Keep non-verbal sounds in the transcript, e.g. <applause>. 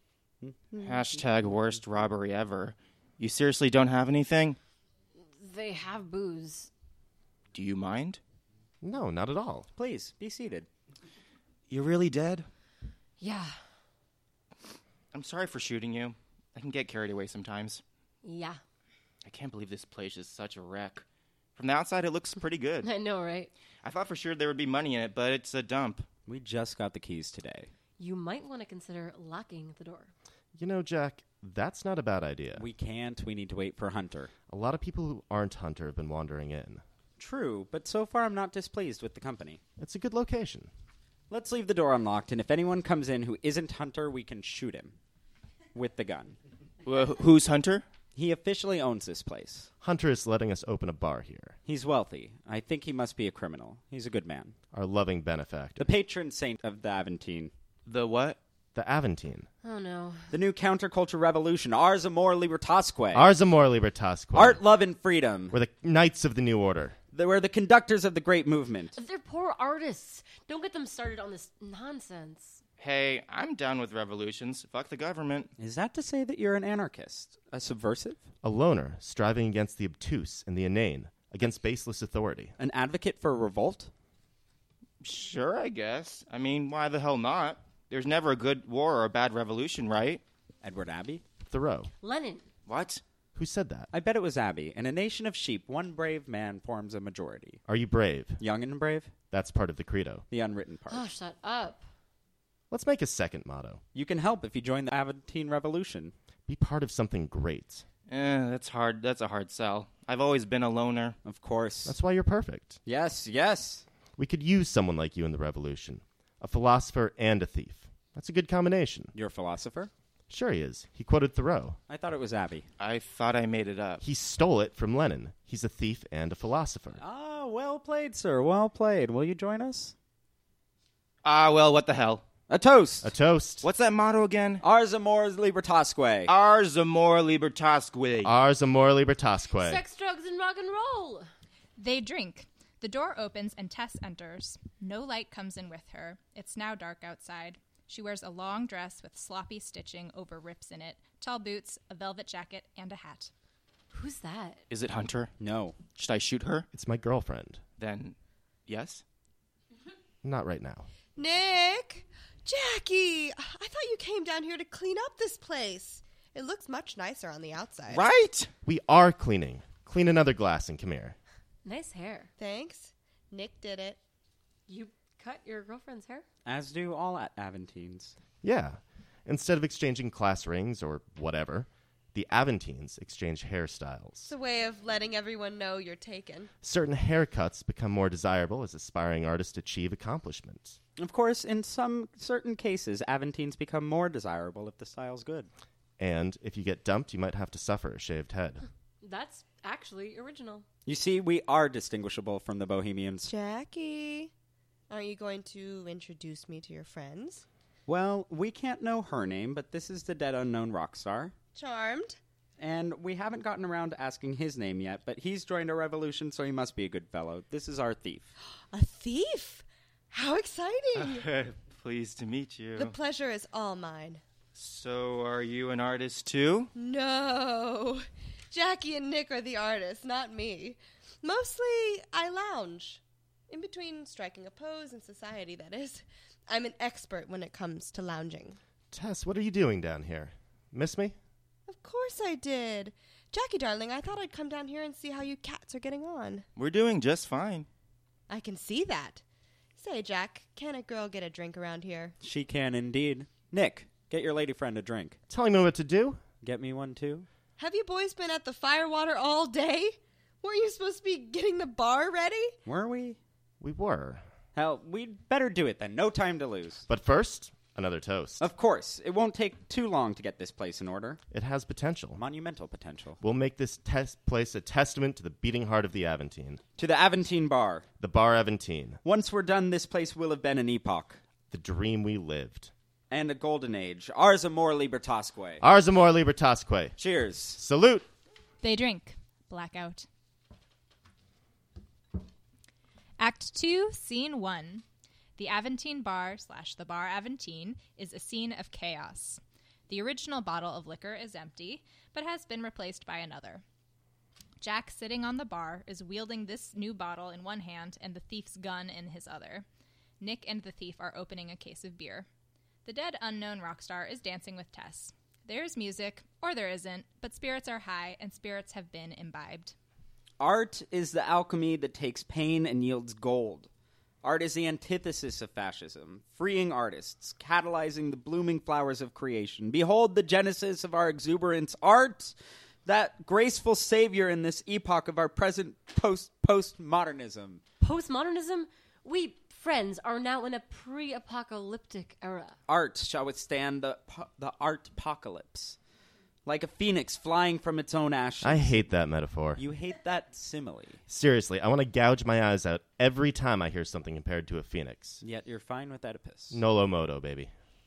Mm-hmm. Hashtag worst robbery ever. You seriously don't have anything? They have booze. Do you mind? No, not at all. Please, be seated. You're really dead? Yeah, I'm sorry for shooting you. I can get carried away sometimes. yeah. I can't believe this place is such a wreck. From the outside, it looks pretty <laughs> good. I know, right? I thought for sure there would be money in it, but it's a dump. We just got the keys today. You might want to consider locking the door. You know, Jack, that's not a bad idea. We can't. We need to wait for Hunter. a lot of people who aren't Hunter have been wandering in. True, but so far I'm not displeased with the company. It's a good location. Let's leave the door unlocked, and if anyone comes in who isn't Hunter, we can shoot him with the gun. Wh- who's Hunter? He officially owns this place. Hunter is letting us open a bar here. He's wealthy. I think he must be a criminal. He's a good man. Our loving The benefactor. patron saint of the Aventine. The what? The Aventine. Oh no. The new counterculture revolution, Ars Amor Libertasque. Ars Amor Libertasque. Art, love, and freedom. We're the Knights of the New Order. They were the conductors of the great movement. They're poor artists. Don't get them started on this nonsense. Hey, I'm down with revolutions. Fuck the government. Is that to say that you're an anarchist? A subversive? A loner striving against the obtuse and the inane, against baseless authority. An advocate for revolt? Sure, I guess. I mean, why the hell not? There's never a good war or a bad revolution, right? Edward Abbey? Thoreau. Lenin, What? Who said that? I bet it was Abbey. In a nation of sheep, one brave man forms a majority. Are you brave? Young and brave? That's part of the credo. The unwritten part. oh shut up. Let's make a second motto You can help if you join the Aventine Revolution. be part of something great. Eh, that's hard. That's a hard sell. I've always been a loner. Of course. That's why you're perfect. yes, yes. We could use someone like you in the revolution a philosopher and a thief. That's a good combination. You're a philosopher? Sure, he is. He quoted Thoreau. I thought it was Abbey. I thought I made it up. He stole it from Lenin. He's a thief and a philosopher. Ah, well played, sir. Well played. Will you join us? Ah, well, what the hell? A toast. A toast. What's that motto again? Ars Amor Libertasque. Ars Amor Libertasque. Ars Amor Libertasque. Sex, drugs, and rock and roll. They drink. The door opens and Tess enters. No light comes in with her. It's now dark outside. She wears a long dress with sloppy stitching over rips in it, tall boots, a velvet jacket, and a hat. Who's that? Is it Hunter? no. Should I shoot her? It's my girlfriend. Then, yes? <laughs> Not right now. Nick, Jackie, I thought you came down here to clean up this place. It looks much nicer on the outside. Right? We are cleaning. Clean another glass and come here. Nice hair. Thanks. Nick did it. You cut your girlfriend's hair? As do all at Aventines. Yeah. Instead of exchanging class rings or whatever, the Aventines exchange hairstyles. It's a way of letting everyone know you're taken. Certain haircuts become more desirable as aspiring artists achieve accomplishment. Of course, in some certain cases, Aventines become more desirable if the style's good. And if you get dumped, you might have to suffer a shaved head. That's actually original. You see, we are distinguishable from the Bohemians. Jackie, are you going to introduce me to your friends? Well, we can't know her name, but this is the dead unknown rock star. Charmed. And we haven't gotten around to asking his name yet, but he's joined a revolution, so he must be a good fellow. This is our thief. A thief. How exciting! <laughs> Pleased to meet you. the pleasure is all mine. So, are you an artist too? <laughs> No. Jackie and Nick are the artists, not me. Mostly, I lounge. In between striking a pose in society, that is. I'm an expert when it comes to lounging. Tess, what are you doing down here? Miss me? Of course I did. Jackie, darling, I thought I'd come down here and see how you cats are getting on. We're doing just fine. I can see that. Say, Jack, can a girl get a drink around here? She can indeed. Nick, get your lady friend a drink. Telling me what to do? Get me one too. Have you boys been at the firewater all day? Weren't you supposed to be getting the bar ready? Were we? We were. Hell, we'd better do it then. No time to lose. But first, another toast. Of course, it won't take too long to get this place in order. It has potential. Monumental potential. We'll make this tes- place a testament to the beating heart of the Aventine, To the Aventine Bar. the Bar Aventine, Once we're done, this place will have been an epoch the dream we lived. and a golden age. Ours a more libertasque. Ars amor libertasque. Cheers. Salute! They drink. Blackout. Act 2, Scene 1. The Aventine Bar slash the Bar Aventine is a scene of chaos. The original bottle of liquor is empty, but has been replaced by another. Jack, sitting on the bar, is wielding this new bottle in one hand and the thief's gun in his other. Nick and the thief are opening a case of beer. The dead unknown rock star is dancing with Tess. There's music, or there isn't, but spirits are high and spirits have been imbibed. Art is the alchemy that takes pain and yields gold. Art is the antithesis of fascism, freeing artists, catalyzing the blooming flowers of creation. Behold the genesis of our exuberance. Art, that graceful savior in this epoch of our present post postmodernism. Postmodernism? We friends are now in a pre apocalyptic era. Art shall withstand the po- the art apocalypse, like a phoenix flying from its own ashes. I hate that metaphor. you hate that simile, Seriously, I want to gouge my eyes out every time I hear something compared to a phoenix. yet you're fine with Oedipus. Nolo moto, baby.